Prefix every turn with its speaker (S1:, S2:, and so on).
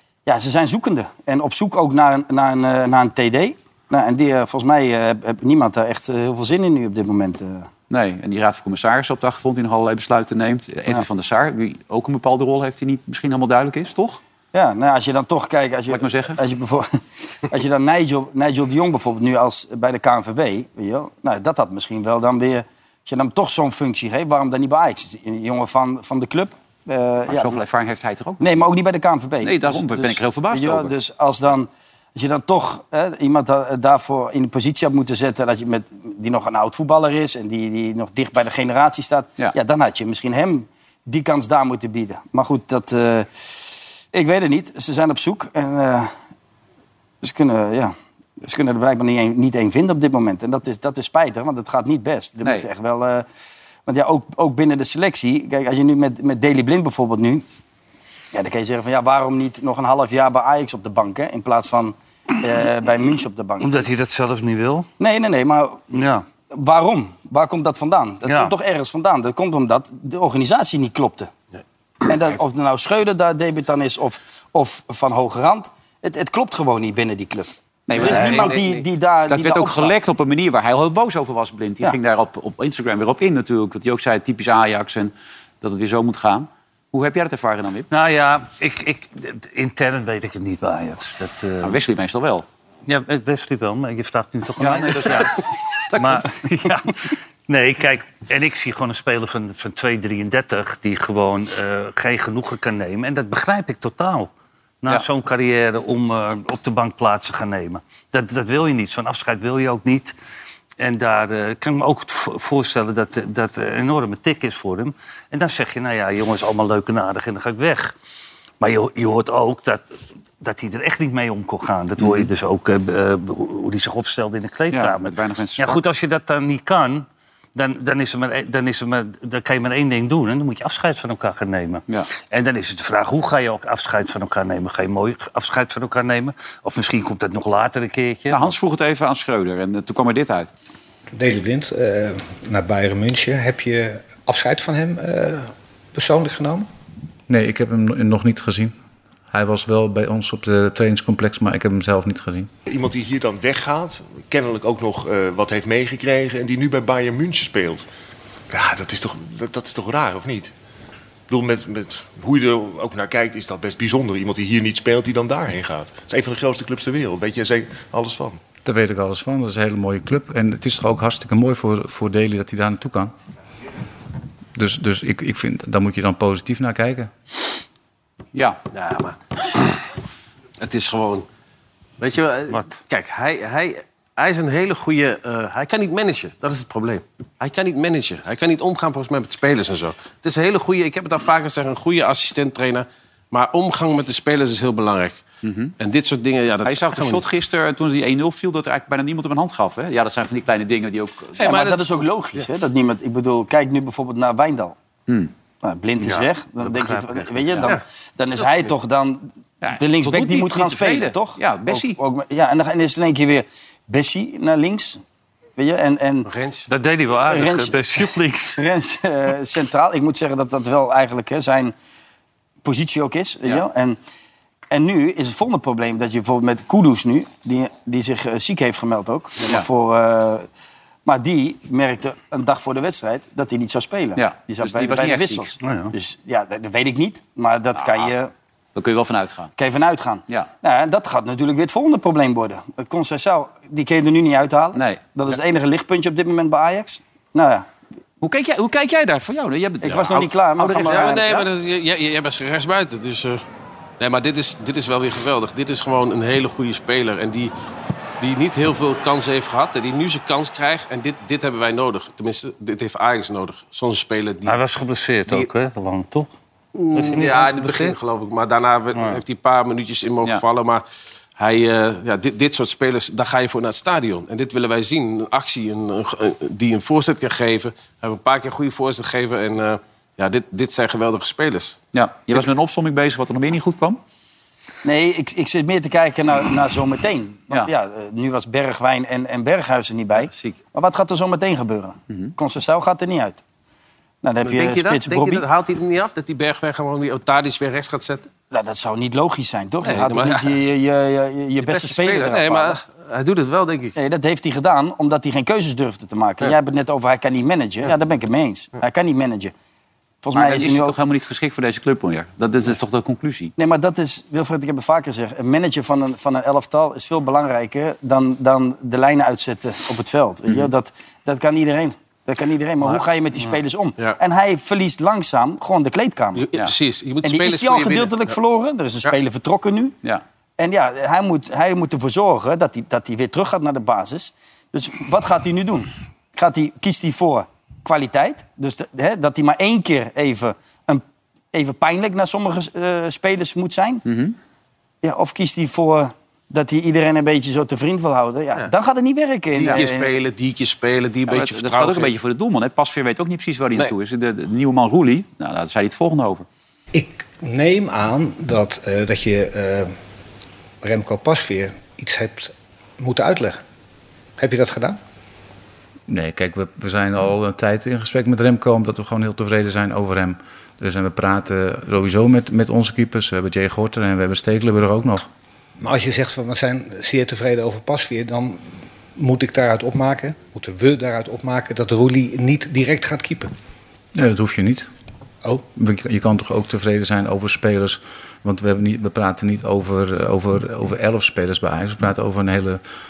S1: ja, ze zijn zoekende. En op zoek ook naar, een- naar, een, eh, naar een TD. Nou, en die, eh, volgens mij eh, heb- heeft niemand daar echt eh, heel veel zin in nu op dit moment. eh.
S2: Nee, en die raad van commissarissen op de achtergrond die nog allerlei besluiten neemt. Eh, Edwin van der Sar, die ook een bepaalde rol heeft die niet misschien helemaal duidelijk is, toch?
S1: Ja, nou, ja, als je dan toch kijkt... Als je,
S2: Laat ik maar zeggen.
S1: Als je, bijvoorbeeld- als je dan Nigel, Nigel de Jong bijvoorbeeld nu als bij de KNVB... Weet je, wel, nou, dat had misschien wel dan weer... Als je dan toch zo'n functie geeft, waarom dan niet bij Ajax? Een jongen van, van de club. eh,
S2: Maar
S1: ja,
S2: zoveel ervaring heeft hij toch ook?
S1: Nee, maar ook niet bij de KNVB.
S2: Nee, daarom ben ik er heel verbaasd
S1: weet je wel,
S2: over.
S1: Dus als, dan, als je dan toch hè, iemand da- daarvoor in de positie had moeten zetten... Dat je met, die nog een oud voetballer is en die, die nog dicht bij de generatie staat...
S2: Ja.
S1: Ja. dan had je misschien hem die kans daar moeten bieden. Maar goed, dat, eh, ik weet het niet. Ze zijn op zoek en eh, ze, kunnen, ja, ze kunnen er blijkbaar niet één, niet één vinden op dit moment. En dat is, dat is spijtig, want het gaat niet best. Er
S2: Nee.
S1: moet echt wel... eh, want ja, ook, ook binnen de selectie. Kijk, als je nu met, met Daily Blind bijvoorbeeld nu... Ja, dan kan je zeggen van ja, waarom niet nog een half jaar bij Ajax op de bank, hè? In plaats van eh, bij München op de bank.
S3: Omdat hij dat zelf niet wil.
S1: Nee, nee, nee, maar
S3: Ja.
S1: waarom? Waar komt dat vandaan? Dat
S3: Ja.
S1: komt toch ergens vandaan? Dat komt omdat de organisatie niet klopte. En dat, of er nou Scheuder daar debut aan is of, of Van Hoge Rand. Het, het klopt gewoon niet binnen die club.
S2: Nee,
S1: er is niemand die, die daar
S2: Dat
S1: die
S2: werd
S1: daar
S2: ook
S1: opstaat.
S2: gelekt op een manier waar hij al heel boos over was, Blind. Die
S1: Ja.
S2: ging daar op, op Instagram weer op in natuurlijk. Want hij ook zei, typisch Ajax en dat het weer zo moet gaan. Hoe heb jij dat ervaren dan, Wim?
S3: Nou ja, ik, ik, intern weet ik het niet bij Ajax. Dat, eh,
S2: Nou, Wesley meestal wel.
S3: Ja, Wesley wel, maar je vraagt nu toch aan
S2: Ja,
S3: mij.
S2: nee, dat is waar.
S3: maar, ja, nee, kijk, en ik zie gewoon een speler van, van 2,33 die gewoon eh, geen genoegen kan nemen. En dat begrijp ik totaal. na
S2: Ja.
S3: zo'n carrière om eh, op de bank plaats te gaan nemen. Dat, dat wil je niet. Zo'n afscheid wil je ook niet. En daar eh, kan ik me ook vo- voorstellen dat eh, dat een enorme tik is voor hem. En dan zeg je, nou ja, jongens, allemaal leuk en aardig en dan ga ik weg. Maar je, ho- je hoort ook dat, dat hij er echt niet mee om kon gaan. Dat hoor je dus ook, eh, b- eh, hoe hoe hij zich opstelde in de kleedkamer.
S2: Ja, met weinig mensen
S3: Ja,
S2: sprak.
S3: goed, als je dat dan niet kan, dan, dan, is er maar, één- dan, is er maar, dan kan je maar één ding doen. En dan moet je afscheid van elkaar gaan nemen.
S2: Ja.
S3: En dan is het de vraag, hoe ga je ook afscheid van elkaar nemen? Ga je mooi afscheid van elkaar nemen? Of misschien komt dat nog later een keertje.
S2: Nou, Hans vroeg het even aan Schreuder en eh, toen kwam er dit uit.
S4: Daley Blind, eh, naar Bayern München. Heb je afscheid van hem eh, persoonlijk genomen?
S5: Nee, ik heb hem no- nog niet gezien. Hij was wel bij ons op de trainingscomplex, maar ik heb hem zelf niet gezien.
S6: Iemand die hier dan weggaat, kennelijk ook nog eh, wat heeft meegekregen en die nu bij Bayern München speelt. Ja, dat is toch, dat, dat is toch raar, of niet? Ik bedoel, met, met hoe je er ook naar kijkt, is dat best bijzonder. Iemand die hier niet speelt, die dan daarheen gaat. Het is een van de grootste clubs ter wereld. Weet jij zeker alles van?
S5: Daar weet ik alles van. Dat is een hele mooie club. En het is toch ook hartstikke mooi voor, voor Deli dat hij daar naartoe kan. Dus, dus ik, ik vind, daar moet je dan positief naar kijken.
S2: Ja.
S7: Ja, maar het is gewoon... Weet je, eh, kijk, hij, hij, hij is een hele goede... eh, hij kan niet managen, dat is het probleem. Hij kan niet managen. Hij kan niet omgaan volgens mij met spelers en zo. Het is een hele goede, ik heb het al vaker gezegd, een goede assistent-trainer. Maar omgang met de spelers is heel belangrijk. En dit soort dingen, ja, dat
S2: Hij zag de
S7: gaan we
S2: shot
S7: niet.
S2: gisteren, toen die 1-0 viel, dat er eigenlijk bijna niemand hem een hand gaf. Hè? Ja, dat zijn van die kleine dingen die ook...
S1: Ja, maar, dat, is ook logisch, hè? Dat niemand, ik bedoel, kijk nu bijvoorbeeld naar Wijndal. Nou, blind is
S2: Hmm. Ja,
S1: weg.
S2: dat
S1: Dan denk je,
S2: begrijp ik echt
S1: weet je,
S2: niet.
S1: dan,
S2: Ja.
S1: dan is hij toch dan de linksback die
S2: tot niet
S1: moet gaan
S2: tevreden.
S1: spelen, toch?
S2: Ja, Bessie.
S1: Ook, ook- ja, en dan is het in één keer weer Bessie naar links. Weet je, en, en
S3: Dat deed hij wel aardig
S1: Rens-
S3: eh, bij Schutlinks.
S1: Rens eh, centraal. Ik moet zeggen dat dat wel eigenlijk hè, zijn positie ook is. weet je wel. En, en nu is het volgende probleem dat je bijvoorbeeld met Kudus nu... die, die zich eh, ziek heeft gemeld ook. Maar, voor, eh, maar die merkte een dag voor de wedstrijd dat hij niet zou spelen.
S2: Ja,
S1: Die zat
S2: dus
S1: bij,
S2: die was
S1: bij
S2: niet
S1: de
S2: echt
S1: wissels.
S2: ziek.
S3: Oh
S2: Nou ja.
S1: Dus ja, dat, dat weet ik niet. Maar dat kan je...
S2: Daar kun je wel van uitgaan.
S1: Kan je vanuit gaan.
S2: Ja.
S1: Nou, en dat gaat natuurlijk weer het volgende probleem worden. Concessao, die kun je er nu niet uithalen.
S2: Nee.
S1: Dat is het enige lichtpuntje op dit moment bij Ajax. Nou ja,
S2: Hoe kijk jij, hoe kijk jij daar voor jou?
S1: Ik was nog niet klaar, maar
S7: oude
S1: ga
S7: rechts-
S1: maar-
S7: ja, nee,
S1: ja?
S7: maar dat- jij- jij jij bent rechtsbuiten. Dus, eh, nee, maar dit is, dit is wel weer geweldig. Dit is gewoon een hele goede speler. En die, die niet heel veel kansen heeft gehad. En die nu zijn kans krijgt. En dit, dit hebben wij nodig. Tenminste, dit heeft Ajax nodig. Zo'n speler die...
S3: Hij was geblesseerd ook, hè? Lang, toch?
S7: Mm,
S3: Was hij niet
S7: ja,
S3: lang
S7: in het begin
S3: geblesseerd?
S7: geloof ik. Maar daarna we- heeft hij een paar minuutjes in mogen
S3: Ja.
S7: vallen. Maar hij, eh, ja, dit, dit soort spelers, daar ga je voor naar het stadion. En dit willen wij zien. Een actie een, een- een- die een voorzet kan geven. We hebben een paar keer een goede voorzet gegeven. En eh, ja, dit, dit zijn geweldige spelers.
S2: Ja, je was met een opsomming bezig wat er nog meer niet goed kwam.
S1: Nee, ik, ik zit meer te kijken naar, naar zometeen. Want ja. eh, nu was Bergwijn en, en Berghuis er niet bij. Maar wat gaat er zometeen gebeuren?
S2: Mhm.
S1: mm gaat er niet uit. Nou, dan heb je
S7: denk je, dat?
S1: spits
S7: denk je
S1: Bobby.
S7: dat? Haalt hij er niet af dat die Bergweg gewoon die Otadis weer rechts gaat zetten?
S1: Nou, dat zou niet logisch zijn, toch?
S7: Nee,
S1: je gaat toch
S7: maar-
S1: niet je, je, je, je beste,
S7: beste
S1: speler,
S7: speler.
S1: eraf
S7: Nee, maar
S1: halen?
S7: hij doet het wel, denk ik.
S1: Nee, dat heeft hij gedaan omdat hij geen keuzes durfde te maken. Jij hebt het net over hij kan niet managen. Ja, daar ben ik het mee eens. Hij kan niet managen. Volgens mij
S2: maar dan
S1: is
S2: is
S1: hij nu
S2: hij
S1: ook
S2: toch helemaal niet geschikt voor deze club meer. Dat, dat is toch de conclusie.
S1: Nee, maar dat is, Wilfred, ik heb het vaker gezegd. Een manager van een, van een elftal is veel belangrijker dan, dan de lijnen uitzetten op het veld. Weet je?
S2: Mhm.
S1: dat, dat kan iedereen. Dat kan iedereen. Maar,
S7: Maar-
S1: hoe ga je met die spelers om?
S7: Ja.
S1: En hij verliest langzaam gewoon de kleedkamer.
S7: Ja, Precies. Je moet
S1: en die
S7: spelers
S1: is die
S7: voor
S1: al
S7: je winnen.
S1: gedeeltelijk verloren. Er is een speler vertrokken nu.
S2: Ja.
S1: En ja, hij moet, hij moet ervoor zorgen dat hij, dat hij weer terug gaat naar de basis. Dus wat gaat hij nu doen? Gaat hij, kiest hij voor kwaliteit? Dus de- hè, dat hij maar één keer even, een, even pijnlijk naar sommige eh, spelers moet zijn? Ja, of kiest hij voor dat hij iedereen een beetje zo te vriend wil houden? Ja, Dan gaat het niet werken. In, eh,
S7: Die keer
S1: in-
S7: spelen, die keer spelen, die een
S2: Ja, maar
S7: beetje
S2: dat gaat ook een
S7: vertrouwen
S2: beetje voor de doelman. Hè? Pasveer weet ook niet precies waar hij
S7: Nee.
S2: naartoe is. De, de nieuwe man Roelie, nou, daar zei hij het volgende over.
S4: Neem aan dat, eh, dat je eh, Remco Pasveer iets hebt moeten uitleggen. Heb je dat gedaan?
S5: Nee, kijk, we, we zijn al een tijd in gesprek met Remco... omdat we gewoon heel tevreden zijn over hem. Dus en we praten sowieso met, met onze keepers. We hebben Jay Gorter en we hebben Stekelenburg ook nog.
S4: Maar als je zegt van we zijn zeer tevreden over Pasveer, dan moet ik daaruit opmaken, moeten we daaruit opmaken dat Roelie niet direct gaat keepen.
S5: Nee, dat hoef je niet.
S4: Oh.
S5: Je kan toch ook tevreden zijn over spelers. Want we, hebben niet, we praten niet over, eh, over, over elf spelers bij Ajax. We praten over een hele,